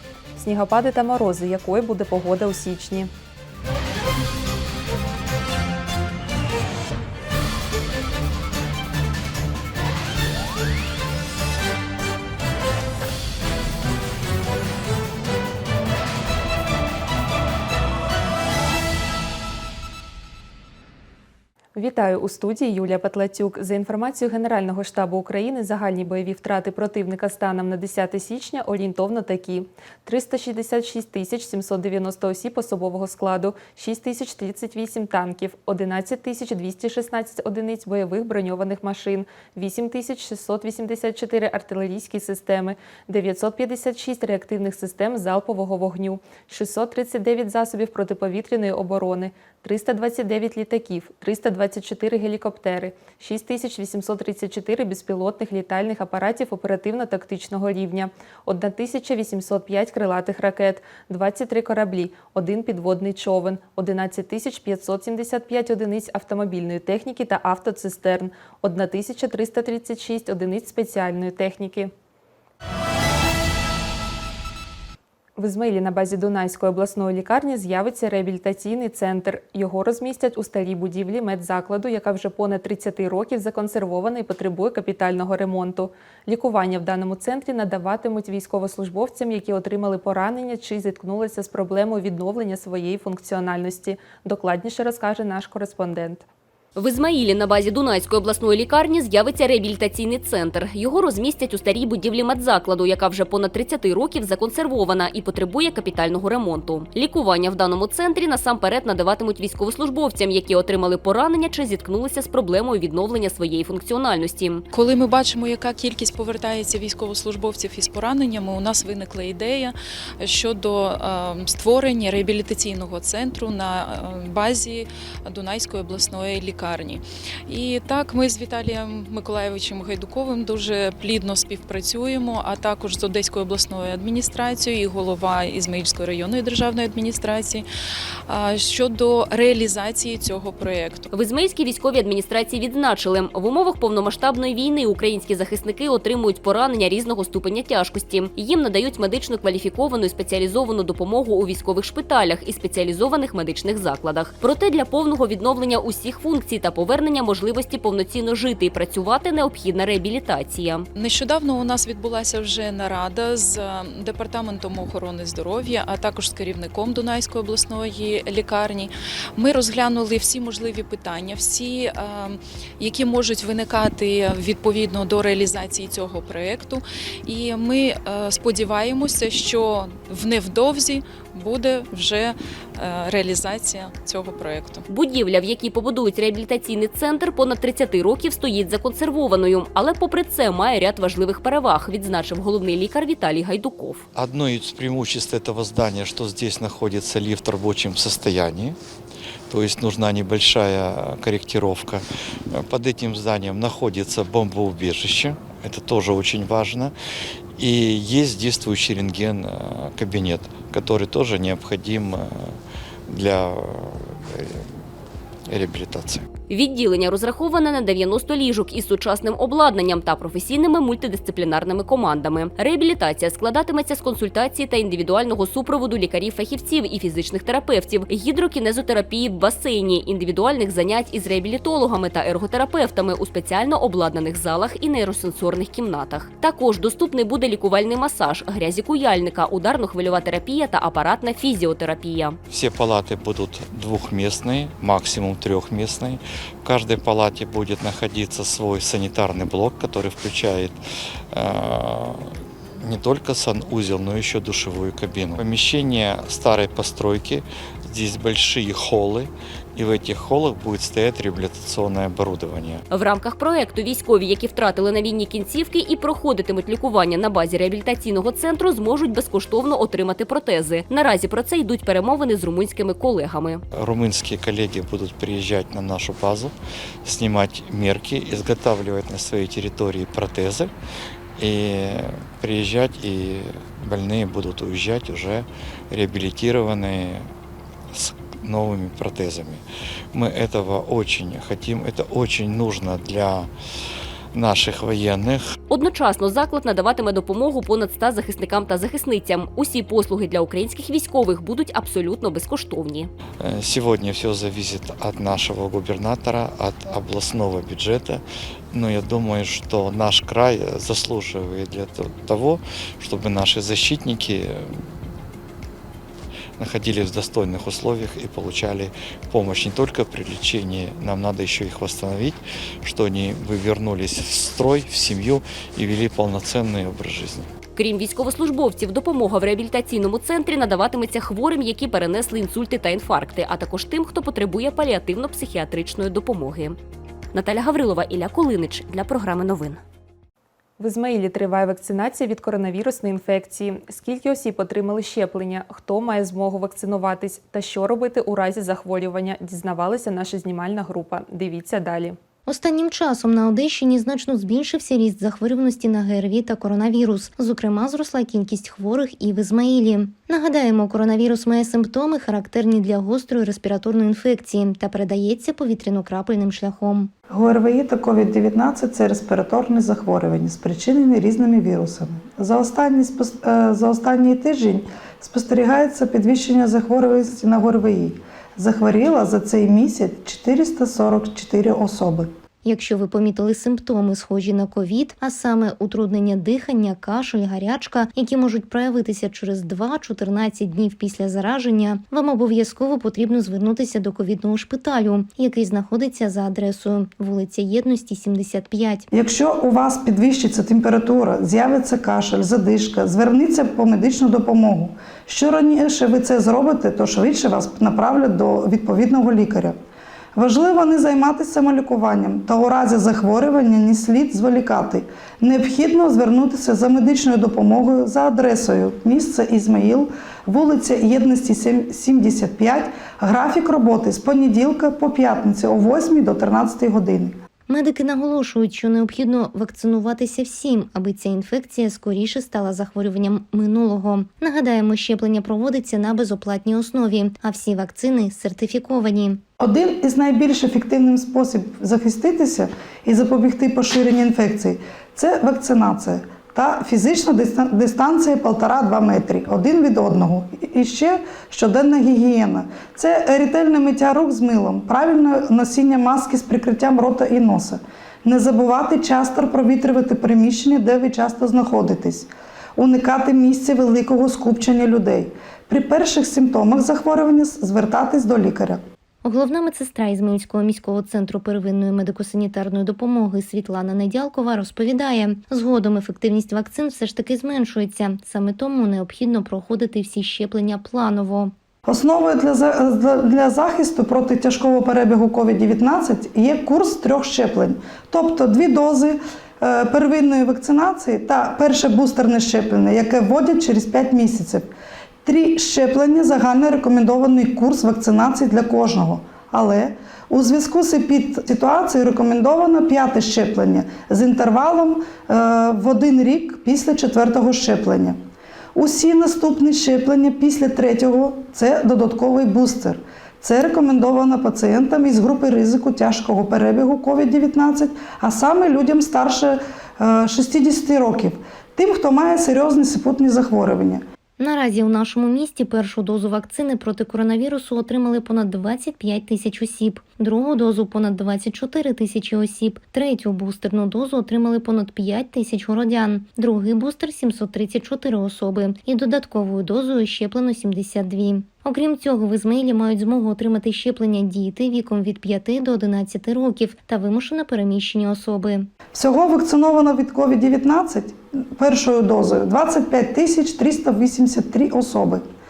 Снігопади та морози, якою буде погода у січні. Вітаю у студії Юлія Петлацюк. За інформацією Генерального штабу України, загальні бойові втрати противника станом на 10 січня орієнтовно такі: 366 тисяч 790 осіб особового складу, 6 тисяч 38 танків, 11 тисяч 216 одиниць бойових броньованих машин, 8 тисяч 684 артилерійські системи, 956 реактивних систем залпового вогню, 639 засобів протиповітряної оборони, 329 літаків, 324 гелікоптери, 6834 безпілотних літальних апаратів оперативно-тактичного рівня, 1805 крилатих ракет, 23 кораблі, один підводний човен, 11575 одиниць автомобільної техніки та автоцистерн, 1336 одиниць спеціальної техніки. В Ізмаїлі на базі Дунайської обласної лікарні з'явиться реабілітаційний центр. Його розмістять у старій будівлі медзакладу, яка вже понад 30 років законсервована і потребує капітального ремонту. Лікування в даному центрі надаватимуть військовослужбовцям, які отримали поранення чи зіткнулися з проблемою відновлення своєї функціональності. Докладніше розкаже наш кореспондент. В Ізмаїлі на базі Дунайської обласної лікарні з'явиться реабілітаційний центр. Його розмістять у старій будівлі медзакладу, яка вже понад 30 років законсервована і потребує капітального ремонту. Лікування в даному центрі насамперед надаватимуть військовослужбовцям, які отримали поранення чи зіткнулися з проблемою відновлення своєї функціональності. Коли ми бачимо, яка кількість повертається військовослужбовців із пораненнями, у нас виникла ідея щодо е, створення реабілітаційного центру на е, базі Дунайської обласної лікарні. І так ми з Віталієм Миколаєвичем Гайдуковим дуже плідно співпрацюємо, а також з Одеською обласною адміністрацією і голова Ізмаїльської районної державної адміністрації щодо реалізації цього проєкту. В Ізмаїльській військовій адміністрації відзначили, в умовах повномасштабної війни українські захисники отримують поранення різного ступеня тяжкості. Їм надають медично кваліфіковану і спеціалізовану допомогу у військових шпиталях і спеціалізованих медичних закладах. Проте для повного відновлення усіх функцій та повернення можливості повноцінно жити і працювати необхідна реабілітація. Нещодавно у нас відбулася вже нарада з е, департаментом охорони здоров'я, а також з керівником Дунайської обласної лікарні. Ми розглянули всі можливі питання, всі, е, які можуть виникати відповідно до реалізації цього проєкту. І ми е, сподіваємося, що в невдовзі буде вже Е, реалізація цього проекту Будівля, в якій побудують реабілітаційний центр, понад 30 років стоїть законсервованою, але попри це має ряд важливих переваг. Відзначив головний лікар Віталій Гайдуков. Одно із преимуществ цього здання, що тут знаходиться ліфт в робочому стані. то есть нужна небольшая корректировка. Под этим зданием находится бомбоубежище, это тоже очень важно. И есть действующий рентген-кабинет, э, который тоже необходим э, для э, реабилитации. Відділення розраховане на 90 ліжок із сучасним обладнанням та професійними мультидисциплінарними командами. Реабілітація складатиметься з консультації та індивідуального супроводу лікарів-фахівців і фізичних терапевтів, гідрокінезотерапії в басейні, індивідуальних занять із реабілітологами та ерготерапевтами у спеціально обладнаних залах і нейросенсорних кімнатах. Також доступний буде лікувальний масаж, грязі куяльника, ударно-хвильова терапія та апаратна фізіотерапія. Всі палати будуть двохмісні, максимум трьохмісні. В каждой палате будет находиться свой санитарный блок, который включает э, не только санузел, но еще душевую кабину. Помещение старой постройки. Здесь большие холлы, і в этих холах будет стоять реабілітаційне оборудование. В рамках проекту військові, які втратили на війні кінцівки і проходитимуть лікування на базі реабілітаційного центру, зможуть безкоштовно отримати протези. Наразі про це йдуть перемовини з румунськими колегами. Румунські колеги будуть приїжджати на нашу базу, знімати мірки ізготавлювати на своїй території протези і приїжджати, і больні будуть уїжджати вже реабілітовані з новыми протезами. Мы этого очень хотим, это очень нужно для наших воєнних. Одночасно заклад надаватиме допомогу понад 100 захисникам та захисницям. Усі послуги для українських військових будуть абсолютно безкоштовні. Е, сьогодні все залежить від нашого губернатора, від обласного бюджету. Ну, я думаю, що наш край заслужує для того, щоб наші защитники находились в достойных условиях и получали помощь не только при лечении, нам надо еще их восстановить, что они бы вернулись в строй, в семью и вели полноценный образ жизни. Крім військовослужбовців, допомога в реабілітаційному центрі надаватиметься хворим, які перенесли інсульти та інфаркти, а також тим, хто потребує паліативно-психіатричної допомоги. Наталя Гаврилова, Ілля Кулинич для програми новин. В Ізмаїлі триває вакцинація від коронавірусної інфекції. Скільки осіб отримали щеплення, хто має змогу вакцинуватись та що робити у разі захворювання, дізнавалася наша знімальна група. Дивіться далі. Останнім часом на Одещині значно збільшився ріст захворюваності на ГРВІ та коронавірус. Зокрема, зросла кількість хворих і в Ізмаїлі. Нагадаємо, коронавірус має симптоми, характерні для гострої респіраторної інфекції та передається повітряно-крапельним шляхом. ГРВІ та COVID-19 – це респіраторне захворювання, спричинені різними вірусами. За останній, спос- е, за останній тиждень спостерігається підвищення захворюваності на ГРВІ. Захворіла за цей місяць 444 особи. Якщо ви помітили симптоми, схожі на ковід, а саме утруднення дихання, кашель, гарячка, які можуть проявитися через 2-14 днів після зараження, вам обов'язково потрібно звернутися до ковідного шпиталю, який знаходиться за адресою вулиця Єдності, 75. Якщо у вас підвищиться температура, з'явиться кашель, задишка, зверніться по медичну допомогу. Що раніше ви це зробите, то швидше вас направлять до відповідного лікаря. Важливо не займатися самолікуванням та у разі захворювання не слід зволікати. Необхідно звернутися за медичною допомогою за адресою місце Ізмаїл, вулиця Єдності 75, графік роботи з понеділка по п'ятницю о 8 до 13 години. Медики наголошують, що необхідно вакцинуватися всім, аби ця інфекція скоріше стала захворюванням минулого. Нагадаємо, щеплення проводиться на безоплатній основі, а всі вакцини сертифіковані. Один із найбільш ефективних способів захиститися і запобігти поширенню інфекції це вакцинація та фізична дистанція 1,5-2 метри один від одного. І ще щоденна гігієна. Це ретельне миття рук з милом, правильне носіння маски з прикриттям рота і носа. Не забувати часто провітрювати приміщення, де ви часто знаходитесь. Уникати місця великого скупчення людей. При перших симптомах захворювання звертатись до лікаря. Головна медсестра Ізмаїльського міського центру первинної медико-санітарної допомоги Світлана Недялкова розповідає, згодом ефективність вакцин все ж таки зменшується. Саме тому необхідно проходити всі щеплення планово. Основою для, для- захисту проти тяжкого перебігу COVID-19 є курс трьох щеплень, тобто дві дози е, первинної вакцинації та перше бустерне щеплення, яке вводять через 5 місяців. Три щеплення загально рекомендований курс вакцинації для кожного. Але у зв'язку з ситуацією рекомендовано п'яте щеплення з інтервалом е, в один рік після четвертого щеплення. Усі наступні щеплення після третього це додатковий бустер. Це рекомендовано пацієнтам із групи ризику тяжкого перебігу COVID-19, а саме людям старше е, 60 років, тим, хто має серйозні супутні захворювання. Наразі у нашому місті першу дозу вакцини проти коронавірусу отримали понад 25 тисяч осіб, другу дозу понад 24 тисячі осіб, третю бустерну дозу отримали понад 5 тисяч городян, другий бустер 734 особи і додатковою дозою щеплено 72. Окрім цього, в Ізмаїлі мають змогу отримати щеплення діти віком від 5 до 11 років та вимушено переміщені особи. Всього вакциновано від COVID-19 першою дозою 25 тисяч 383 особи,